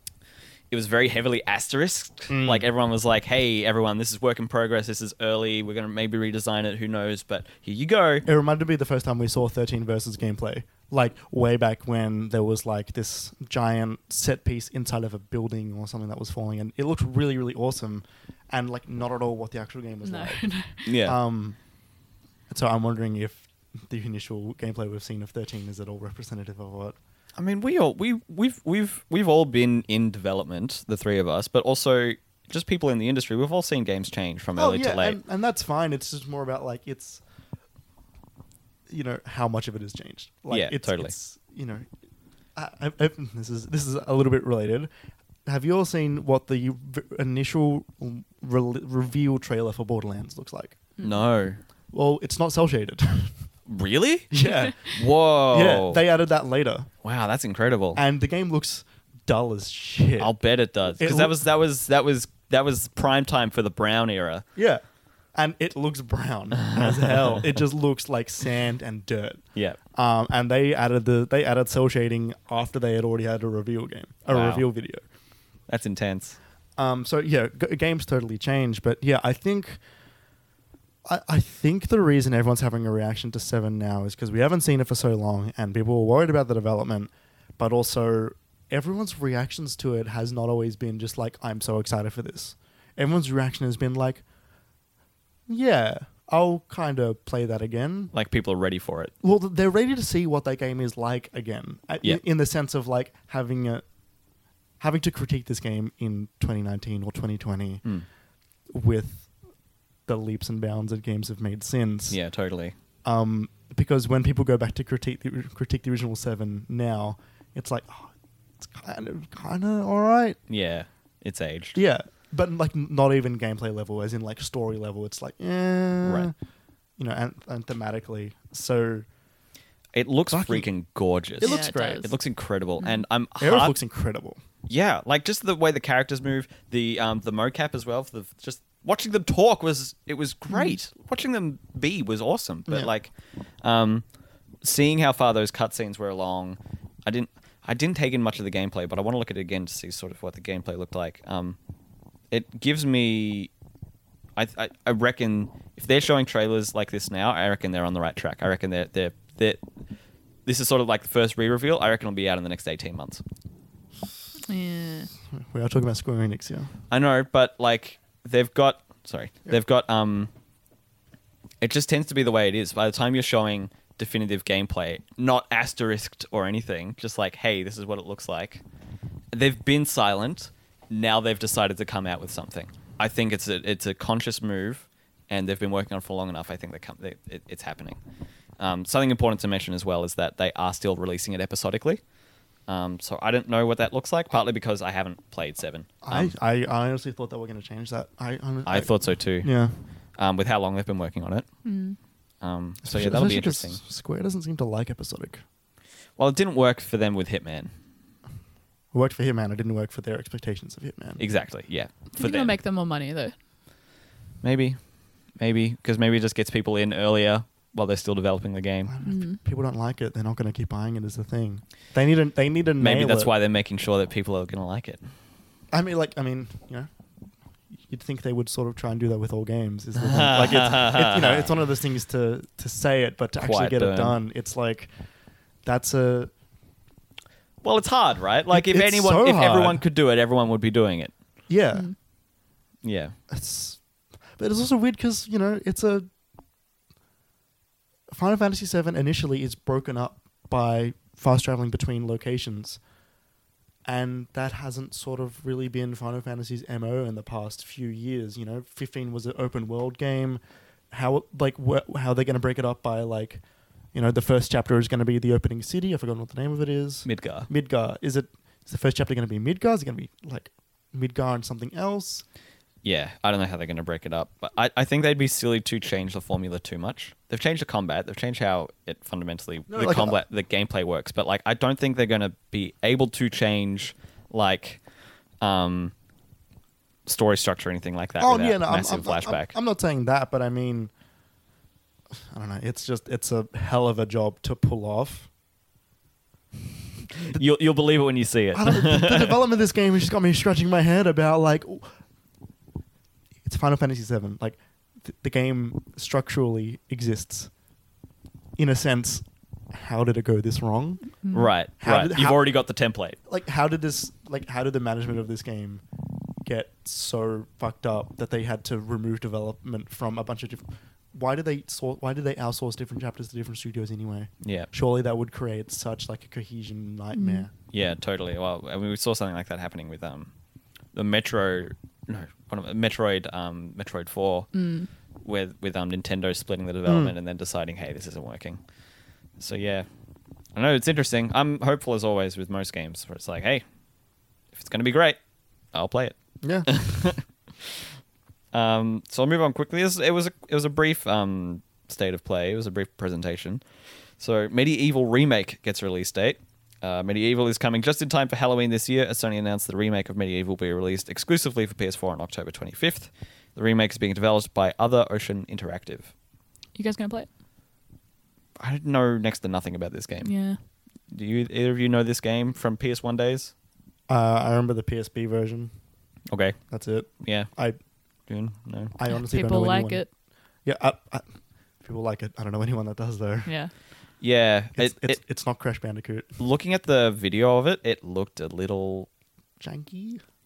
it was very heavily asterisked. Mm. Like everyone was like, "Hey, everyone, this is work in progress. This is early. We're going to maybe redesign it, who knows, but here you go." It reminded me the first time we saw thirteen versus gameplay, like way back when there was like this giant set piece inside of a building or something that was falling, and it looked really really awesome, and like not at all what the actual game was No. like. no. Yeah. Um, so I'm wondering if the initial gameplay we've seen of thirteen is at all representative of what I mean, we all we we've we've we've all been in development, the three of us, but also just people in the industry. We've all seen games change from early to late. Oh, And, and that's fine. It's just more about like it's, you know, how much of it has changed. Like, Yeah, it's, totally. It's, you know, I, I, I- this is this is a little bit related. Have you all seen what the v- initial re- reveal trailer for Borderlands looks like? no, Well, it's not cel shaded. really? yeah, Whoa! yeah. They added that later, wow, that's incredible. and the game looks dull as shit. I'll bet it does It because loo- that was that was that was that was prime time for the Brown era. yeah, and it looks brown as hell. It just looks like sand and dirt. Yeah. um, and they added the they added cell shading after they had already had a reveal game, a Wow. reveal video. That's intense. Um, so yeah, g- games totally changed, but yeah, I think I, I think the reason everyone's having a reaction to Seven now is because we haven't seen it for so long, and people were worried about the development, but also everyone's reactions to it has not always been just like I'm so excited for this. Everyone's reaction has been like, yeah, I'll kind of play that again, Like people are ready for it. well, th- they're ready to see what that game is like again, I- Yeah. in, in the sense of like having a having to critique this game in 2019 or 2020 Mm. with the leaps and bounds that games have made since. Yeah, totally. Um, because when people go back to critique the, critique the original Seven now, it's like oh, it's kind of kind of all right. Yeah, it's aged. Yeah, but like n- not even gameplay level, as in like story level. It's like eh, Right. you know, and, and thematically. So It looks Fucking- freaking gorgeous. it looks Yeah, it great. does. It looks incredible, and I'm Aerith heart- looks incredible. Yeah, like just the way the characters move, the um the mocap as well. For the just watching them talk was it was great. Watching them be was awesome. But Yeah. like, um, seeing how far those cutscenes were along, I didn't I didn't take in much of the gameplay, but I want to look at it again to see sort of what the gameplay looked like. Um, it gives me. I, I, I reckon if they're showing trailers like this now, I reckon they're on the right track. I reckon they're they're, they're this is sort of like the first re-reveal. I reckon it'll be out in the next eighteen months. Yeah. We are talking about Square Enix, yeah. I know, but like they've got sorry, Yeah. they've got um. It just tends to be the way it is. By the time you're showing definitive gameplay, not asterisked or anything, just like hey, this is what it looks like. They've been silent. Now they've decided to come out with something. I think it's a it's a conscious move, and they've been working on it for long enough. I think they come they, it, it's happening. Um, something important to mention as well is that they are still releasing it episodically. Um, so I don't know what that looks like, partly because I haven't played Seven. Um, I, I, I honestly thought that we're going to change that. I, I, I thought so too. Yeah. Um, with how long they've been working on it. Mm. Um, so Especially- yeah, that'll be especially 'cause interesting. Square doesn't seem to like episodic. Well, it didn't work for them with Hitman. I worked for Hitman. I didn't work for their expectations of Hitman. Exactly. Yeah. I think it'll them. make them more money though. maybe, maybe because maybe it just gets people in earlier while they're still developing the game. I don't know, if pe- People don't like it. They're not going to keep buying it. Is the thing. They need to. They need to. Maybe nail that's it. why they're making sure that people are going to like it. I mean, like, I mean, you know, you'd think they would sort of try and do that with all games. Is the thing. like, it's, it, you know, it's one of those things to to say it, but to actually Quiet get it doing. done, it's like that's a Well, it's hard, right? Like if It's anyone, so if everyone hard. could do it, everyone would be doing it. yeah. Mm. Yeah. It's but it's also weird because you know it's a Final Fantasy VII initially is broken up by fast traveling between locations, and that hasn't sort of really been Final Fantasy's mo in the past few years. You know, fifteen was an open world game. How like wh- how they're going to break it up by like, you know, the first chapter is going to be the opening city. I've forgotten what the name of it is. Midgar. Midgar. Is it? Is the first chapter going to be Midgar? Is it going to be like Midgar and something else? Yeah, I don't know how they're going to break it up, but I, I think they'd be silly to change the formula too much. They've changed the combat, they've changed how it fundamentally No, the like, uh, combat, the gameplay works, but like I don't think they're going to be able to change like um story structure or anything like that without Oh, I'm- massive I'm, flashback. I'm, I'm not saying that, but I mean, I don't know. It's just it's a hell of a job to pull off. you'll you'll believe it when you see it. I don't, the, the development of this game has just got me scratching my head about like w- it's Final Fantasy VII. Like th- the game structurally exists. In a sense, how did it go this wrong? right. How right. did- You've how- already got the template. Like how did this? Like how did the management of this game get so fucked up that they had to remove development from a bunch of different? Why did they sort? Why did they outsource different chapters to different studios anyway? Yeah. surely that would create such like a cohesion nightmare. Yeah, totally. Well, I mean, we saw something like that happening with um, the Metro, no, one of Metroid, um, Metroid Four, Mm. Mm. with with um Nintendo splitting the development and then deciding, hey, this isn't working. So yeah, I know it's interesting. I'm hopeful as always with most games, where it's like, hey, if it's gonna be great, I'll play it. Yeah, Um, so I'll move on quickly. This, it was a, it was a brief um, state of play. It was a brief presentation. So Medieval remake gets a release date. Uh, Medieval is coming just in time for Halloween this year. As Sony announced the remake of Medieval will be released exclusively for PS4 on October 25th. The remake is being developed by Other Ocean Interactive. You guys gonna play it? I know next to nothing about this game. Yeah. Do you either of you know this game from PS1 days? uh, I remember the PSP version. Okay, That's it. yeah, I June, no. I honestly People don't know like anyone. it. Yeah, I, I, people like it. I don't know anyone that does though. Yeah. Yeah, It's it, it's, it, it's not Crash Bandicoot. looking at the video of it, it looked a little Janky.